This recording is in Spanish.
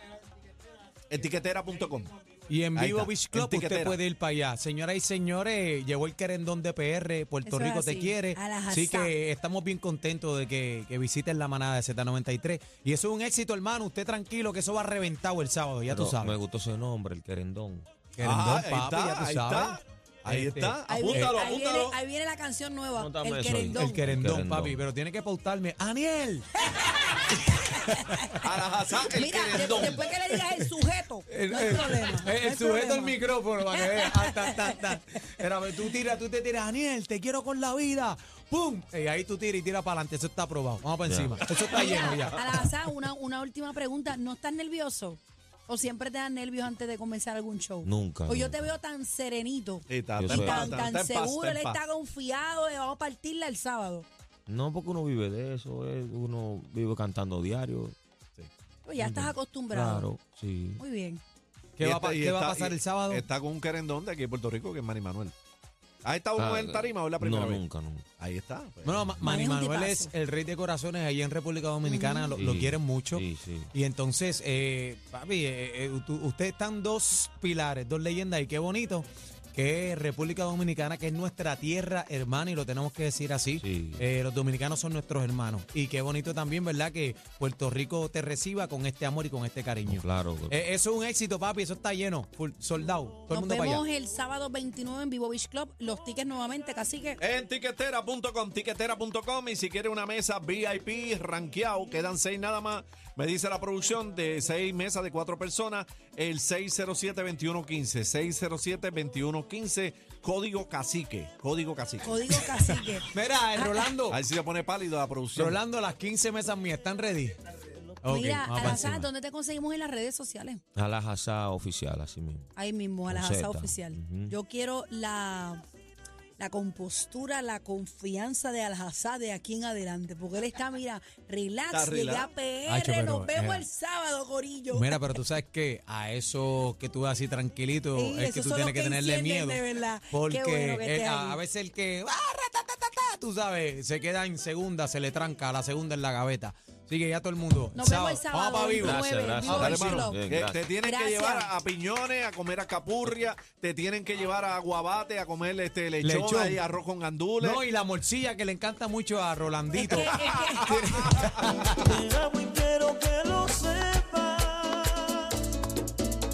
Etiquetera.com. Y en Ahí vivo está, Beach en Club usted tiquetera. puede ir para allá. Señoras y señores, llegó el querendón de PR, Puerto Eso es Rico te así, quiere. a las Así asá. que estamos bien contentos de que, que visiten la manada de Z93. Y eso es un éxito, hermano. Usted tranquilo que eso va reventado el sábado, ya Pero tú sabes. Me gustó ese nombre, el querendón. Querendón, Ah, ahí papi, está, ya tú ahí sabes. está. Ahí Este, está. Ahí viene, Apúntalo, ahí, viene, apúntalo. ahí viene la canción nueva, Anótame el eso ahí. querendón. El querendón, Querendón. papi, pero tiene que pautarme. ¡Aniel! Arazá, el Mira, de- querendón. después que le digas el sujeto, no hay problema. no hay eh, el sujeto del problema. micrófono para que vea. Ah, ta, ta, ta. Era, pues, tú tiras, tú te tiras, Aniel, te quiero con la vida. ¡Pum! Y ahí tú tiras y tiras para adelante. Eso está aprobado. Vamos para encima. Eso está lleno Mira, ya. Alazá, una, una última pregunta. ¿No estás nervioso? ¿O siempre te dan nervios antes de comenzar algún show? Nunca, O yo nunca. te veo tan serenito. Sí, está, Yo está en y soy- paz, tan, está- tan está en paz, seguro, está en él paz. está confiado de vamos a partirla el sábado. No, porque uno vive de eso, eh, uno vive cantando diario. Pues ya estás acostumbrado. Claro, sí. Muy bien. ¿Qué, Y va, a está- pa- y qué va a está- pasar y el sábado? Está con un querendón de aquí en Puerto Rico que es Manny Manuel. ¿Has estado Ah, uno en tarima o es la primera No, vez? nunca, nunca. Ahí está. pues. Bueno, Ma- Manny Manuel es un Manuel es tipazo. el rey de corazones ahí en República Dominicana, lo, lo Sí, quieren mucho. Sí, sí. Y entonces, eh, papi, eh, eh, tú- ustedes están dos pilares, dos leyendas, y qué bonito que es República Dominicana, que es nuestra tierra hermana, y lo tenemos que decir así. Sí. Eh, los dominicanos son nuestros hermanos. Y qué bonito también, ¿verdad? Que Puerto Rico te reciba con este amor y con este No, cariño. claro. Eh, eso es un éxito, papi, eso está lleno, full, soldado, todo el Nos mundo para allá. vemos el sábado 29 en Vivo Beach Club. Los tickets nuevamente, casi que En tiquetera.com, tiquetera.com y si quiere una mesa VIP rankeado, quedan seis nada más, me dice la producción de seis mesas de cuatro personas, el 607-2115, 607-2115, código cacique, código cacique. código cacique. Mira, eh, Rolando, Ah, Ahí sí se pone pálido la producción. Rolando, las 15 mesas mías, ¿están ready? Ok, Mira, vamos para encima. Alazán, ¿dónde te conseguimos en las redes sociales? A la jazá oficial, así mismo. Ahí mismo, a la Con Jazá Z. oficial. Ujú. Yo quiero la, la compostura, la confianza de Aljazá de aquí en adelante, porque él está, mira, relax, Está llegué relax. a PR, Hacho, pero, nos vemos eh, el sábado, Corillo. Mira, pero tú sabes que a eso que tú así tranquilito Sí, es que esos tú son los tienes que, que tenerle miedo. encienden, de verdad. Qué Porque bueno que eh, estés a, ahí. a veces el que, ah, ratatatatá, tú sabes, se queda en segunda, se le tranca, a la segunda en la gaveta. Así que ya todo el mundo. Nos vemos el sábado, sábado, Vamos para vivo. 29, en Gracias, Vivo Dale, gracias. Beach mano. Club. Bien, Que gracias. te tienen Gracias. que llevar a piñones, a comer a capurria, te tienen que llevar a aguabate, a comer este lechón, Lechón. y arroz con gandules. No, y la morcilla que le encanta mucho a Es Rolandito. que- es que- Te amo y quiero que lo sepas.